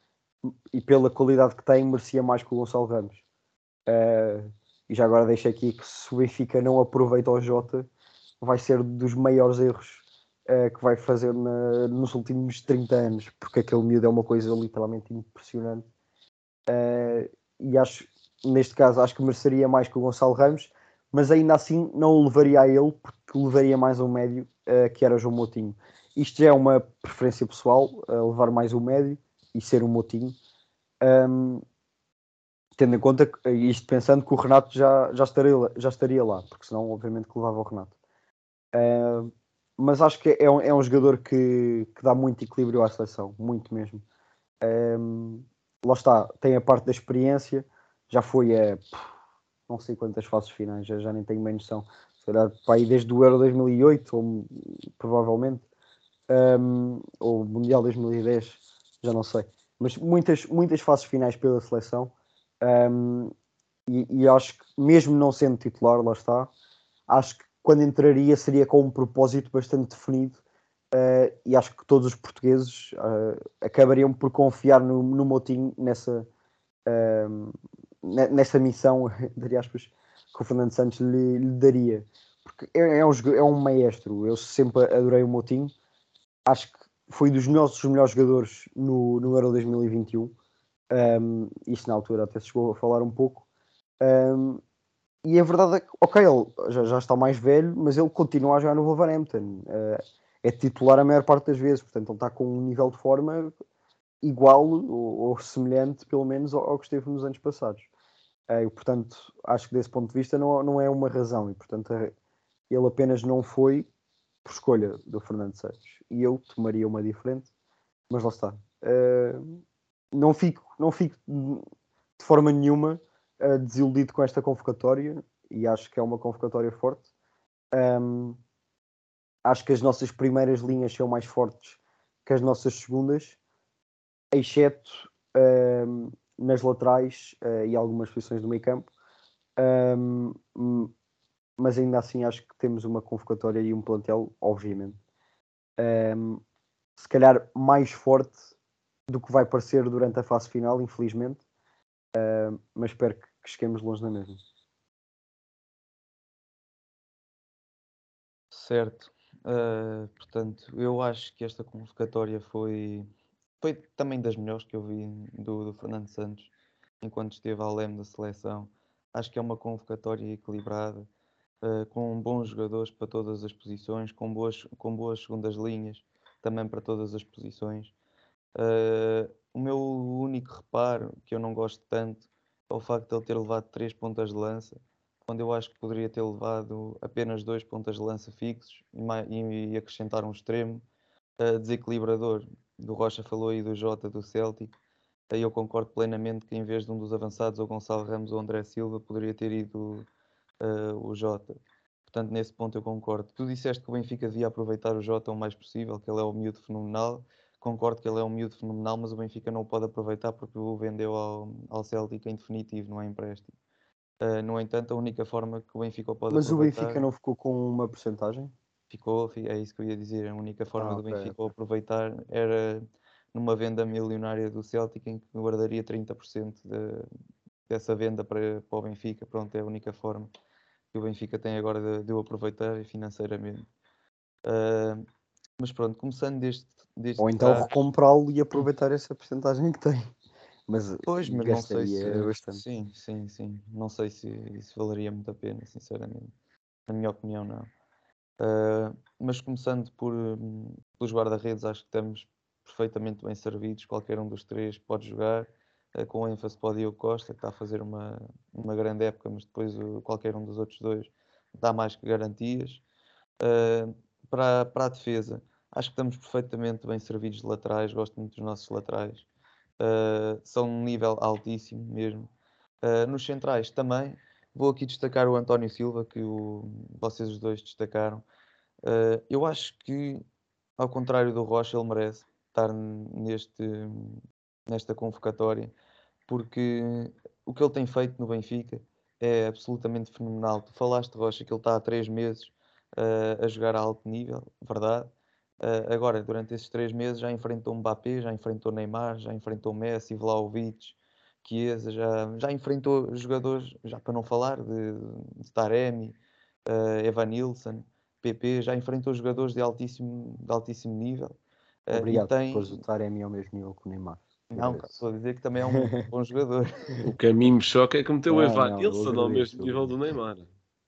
e pela qualidade que tem, merecia mais que o Gonçalo Ramos. E já agora deixo aqui que se o Benfica não aproveita o Jota, vai ser dos maiores erros uh, que vai fazer na, nos últimos 30 anos, porque aquele miúdo é uma coisa literalmente impressionante. Uh, e acho, neste caso, acho que mereceria mais que o Gonçalo Ramos, mas ainda assim não o levaria a ele, porque levaria mais um médio, que era João Moutinho. Isto já é uma preferência pessoal, levar mais o médio e ser um motinho. Um, tendo em conta, isto pensando que o Renato já, já, estaria, já estaria lá, porque senão, obviamente, que levava o Renato. Uh, mas acho que é um, é um jogador que, que dá muito equilíbrio à seleção, muito mesmo. Um, lá está, tem a parte da experiência, já foi a não sei quantas fases finais, já, já nem tenho bem noção. Se calhar para aí desde o Euro 2008, ou provavelmente, um, ou Mundial 2010, já não sei, mas muitas, muitas fases finais pela seleção. Um, e, e, acho que, mesmo não sendo titular, lá está, acho que quando entraria seria com um propósito bastante definido. Uh, e acho que todos os portugueses uh, acabariam por confiar no, no nessa, uh, nessa missão, entre aspas, que o Fernando Santos lhe, lhe daria. Porque é, é, um, é um maestro, eu sempre adorei o Motinho acho que foi dos nossos melhores jogadores no, no Euro 2021. Um, isto na altura até se chegou a falar um pouco. Um, e a verdade é que, ok, ele já, já, está mais velho, mas ele continua a jogar no Wolverhampton. Uh, é titular a maior parte das vezes, portanto, ele está com um nível de forma igual ou, ou semelhante, pelo menos, ao, ao, que esteve nos anos passados. Uh, portanto, acho que desse ponto de vista não, não é uma razão, e portanto, ele apenas não foi por escolha do Fernando Santos. E eu tomaria uma diferente, mas lá está. Uh, não, fico, não fico de forma nenhuma desiludido com esta convocatória e acho que é uma convocatória forte. Um, acho que as nossas primeiras linhas são mais fortes que as nossas segundas, exceto um, nas laterais uh, e algumas posições do meio campo. Um, mas ainda assim acho que temos uma convocatória e um plantel, obviamente, se calhar mais forte do que vai parecer durante a fase final, infelizmente, uh, mas espero que, que cheguemos longe na mesma. Certo. Uh, portanto, eu acho que esta convocatória foi, foi também das melhores que eu vi do, do Fernando Santos enquanto esteve ao leme da seleção. Acho que é uma convocatória equilibrada, uh, com bons jogadores para todas as posições, com boas, com boas segundas linhas também para todas as posições. Uh, o meu único reparo, que eu não gosto tanto, é o facto de ele ter levado três pontas de lança, quando eu acho que poderia ter levado apenas dois pontas de lança fixos e, e acrescentar um extremo uh, desequilibrador. Do Rocha falou aí do Jota do Celtic. Aí eu concordo plenamente que em vez de um dos avançados, o Gonçalo Ramos ou André Silva, poderia ter ido uh, o Jota. Portanto, nesse ponto eu concordo. Tu disseste que o Benfica devia aproveitar o Jota o mais possível, que ele é um miúdo fenomenal. Concordo que ele é um miúdo fenomenal, mas o Benfica não o pode aproveitar porque o vendeu ao, ao Celtic em definitivo, não é empréstimo. Uh, no entanto, a única forma que o Benfica o pode mas aproveitar... Mas o Benfica não ficou com uma porcentagem? Ficou, é isso que eu ia dizer. A única forma ah, do okay, Benfica aproveitar era numa venda milionária do Celtic em que guardaria 30% de, dessa venda para, para o Benfica. Pronto, é a única forma que o Benfica tem agora de, de o aproveitar financeiramente. Uh, mas pronto, começando deste. deste Ou então recomprá-lo e aproveitar essa porcentagem que tem. Mas, pois, mas não sei se. Bastante. Sim, sim, sim. Não sei se isso valeria muito a pena, sinceramente. Na minha opinião, não. Uh, mas começando por, um, pelos guarda-redes, acho que estamos perfeitamente bem servidos. Qualquer um dos três pode jogar uh, com ênfase para o Diogo Costa, que está a fazer uma, uma grande época, mas depois uh, qualquer um dos outros dois dá mais que garantias. Uh, para, para a defesa, acho que estamos perfeitamente bem servidos de laterais, gosto muito dos nossos laterais. são um nível altíssimo mesmo. nos centrais também, vou aqui destacar o António Silva, que o, vocês os dois destacaram. eu acho que, ao contrário do Rocha, ele merece estar neste, nesta convocatória, porque o que ele tem feito no Benfica é absolutamente fenomenal. Tu falaste, Rocha, que ele está há três meses uh, a jogar a alto nível, verdade. Uh, agora, durante esses três meses, já enfrentou Mbappé, já enfrentou Neymar, já enfrentou Messi, Vlaovic, Chiesa, já, já enfrentou jogadores, já para não falar de, de Taremi, uh, Evan Nilsson, PP, já enfrentou jogadores de altíssimo, de altíssimo nível. Obrigado tem... pôs o Taremi ao mesmo nível que o Neymar. Não, estou a dizer que também é um bom jogador. O que a mim me choca é que meteu o Evan Nilsson ao mesmo nível do Neymar.